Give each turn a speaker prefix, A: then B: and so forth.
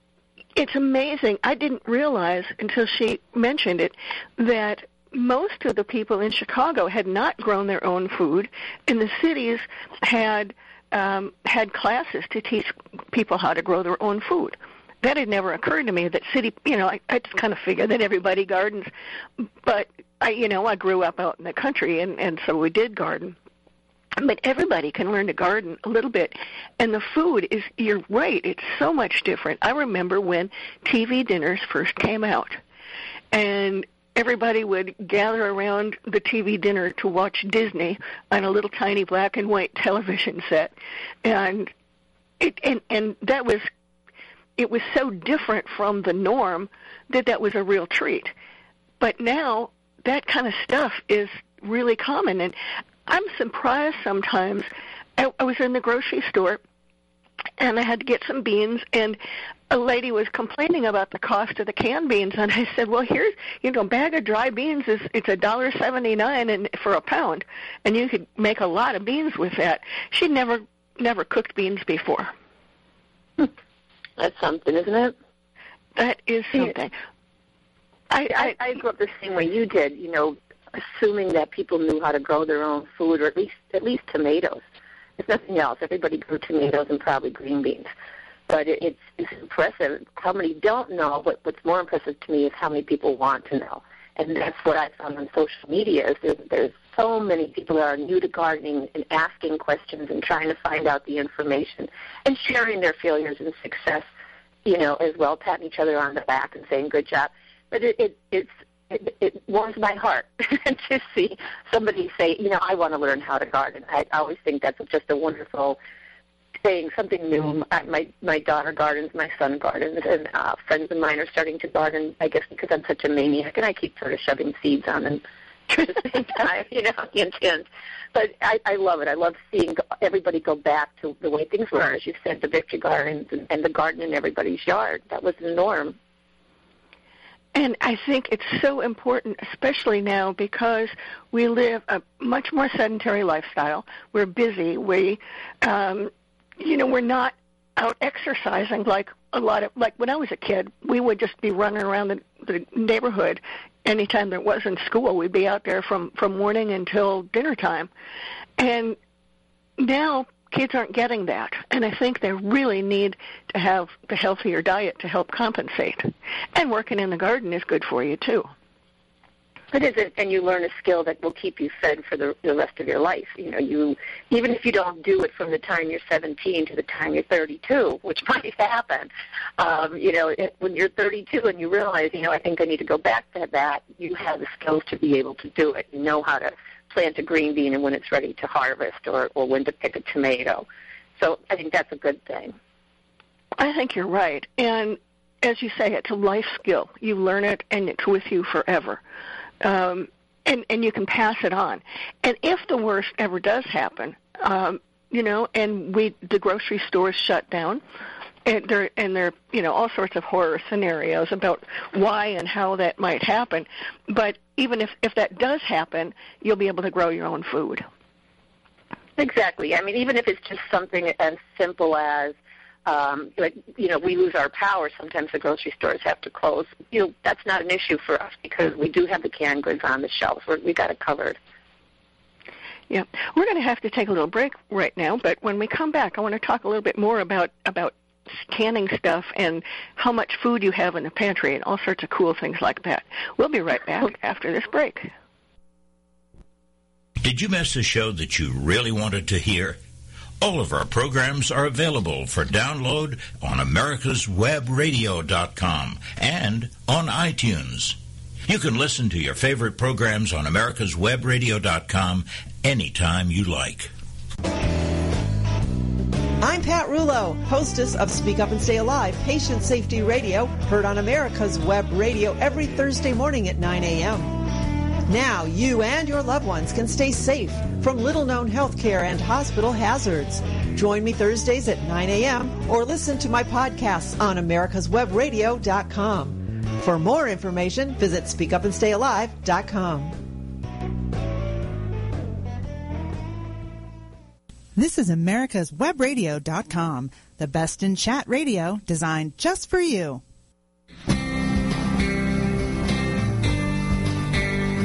A: it's amazing. I didn't realize until she mentioned it that most of the people in Chicago had not grown their own food, and the cities had um, had classes to teach people how to grow their own food. That had never occurred to me. That city, you know, I, I just kind of figured that everybody gardens, but I, you know, I grew up out in the country, and and so we did garden. But everybody can learn to garden a little bit, and the food is. You're right; it's so much different. I remember when TV dinners first came out, and everybody would gather around the TV dinner to watch Disney on a little tiny black and white television set, and it and and that was it was so different from the norm that that was a real treat but now that kind of stuff is really common, and I'm surprised sometimes. I, I was in the grocery store and I had to get some beans and a lady was complaining about the cost of the canned beans and I said, "Well, here's, you know, a bag of dry beans is it's a dollar 79 and for a pound and you could make a lot of beans with that." She'd never never cooked beans before.
B: That's something, isn't it?
A: That is something.
B: I, I I grew up the same way you did, you know, assuming that people knew how to grow their own food or at least at least tomatoes. If nothing else, everybody grew tomatoes and probably green beans. But it, it's, it's impressive how many don't know. But what's more impressive to me is how many people want to know. And that's what I found on social media. Is there's, there's so many people that are new to gardening and asking questions and trying to find out the information and sharing their failures and success, you know, as well, patting each other on the back and saying good job. But it, it it's it, it warms my heart to see somebody say, you know, I want to learn how to garden. I always think that's just a wonderful thing, something new. My my daughter gardens, my son gardens, and uh, friends of mine are starting to garden. I guess because I'm such a maniac, and I keep sort of shoving seeds on them at the same time, you know, hint, hint. But I, I love it. I love seeing everybody go back to the way things were, as you said, the victory gardens and, and the garden in everybody's yard. That was the norm.
A: And I think it's so important, especially now, because we live a much more sedentary lifestyle. We're busy. We, um, you know, we're not out exercising like a lot of like when I was a kid. We would just be running around the, the neighborhood anytime there wasn't school. We'd be out there from from morning until dinner time, and now kids aren't getting that. And I think they really need to have the healthier diet to help compensate. And working in the garden is good for you too.
B: It is, and you learn a skill that will keep you fed for the, the rest of your life. You know, you even if you don't do it from the time you're 17 to the time you're 32, which might happen. Um, you know, it, when you're 32 and you realize, you know, I think I need to go back to that. You have the skills to be able to do it. You know how to plant a green bean and when it's ready to harvest or, or when to pick a tomato. So I think that's a good thing.
A: I think you're right. And as you say, it's a life skill. You learn it and it's with you forever. Um, and, and you can pass it on. And if the worst ever does happen, um, you know, and we the grocery stores shut down, and there and there you know all sorts of horror scenarios about why and how that might happen. But even if if that does happen you'll be able to grow your own food.
B: Exactly. I mean even if it's just something as simple as um, like you know, we lose our power. Sometimes the grocery stores have to close. You know, that's not an issue for us because we do have the canned goods on the shelves. We're, we got it covered.
A: Yeah, we're going to have to take a little break right now, but when we come back, I want to talk a little bit more about about canning stuff and how much food you have in the pantry and all sorts of cool things like that. We'll be right back after this break.
C: Did you miss a show that you really wanted to hear? All of our programs are available for download on americaswebradio.com and on iTunes. You can listen to your favorite programs on americaswebradio.com anytime you like.
D: I'm Pat Rulo, hostess of Speak Up and Stay Alive, Patient Safety Radio, heard on America's Web Radio every Thursday morning at 9 a.m. Now you and your loved ones can stay safe from little known healthcare and hospital hazards. Join me Thursdays at 9 a.m. or listen to my podcasts on americaswebradio.com. For more information, visit speakupandstayalive.com.
E: This is americaswebradio.com, the best in chat radio designed just for you.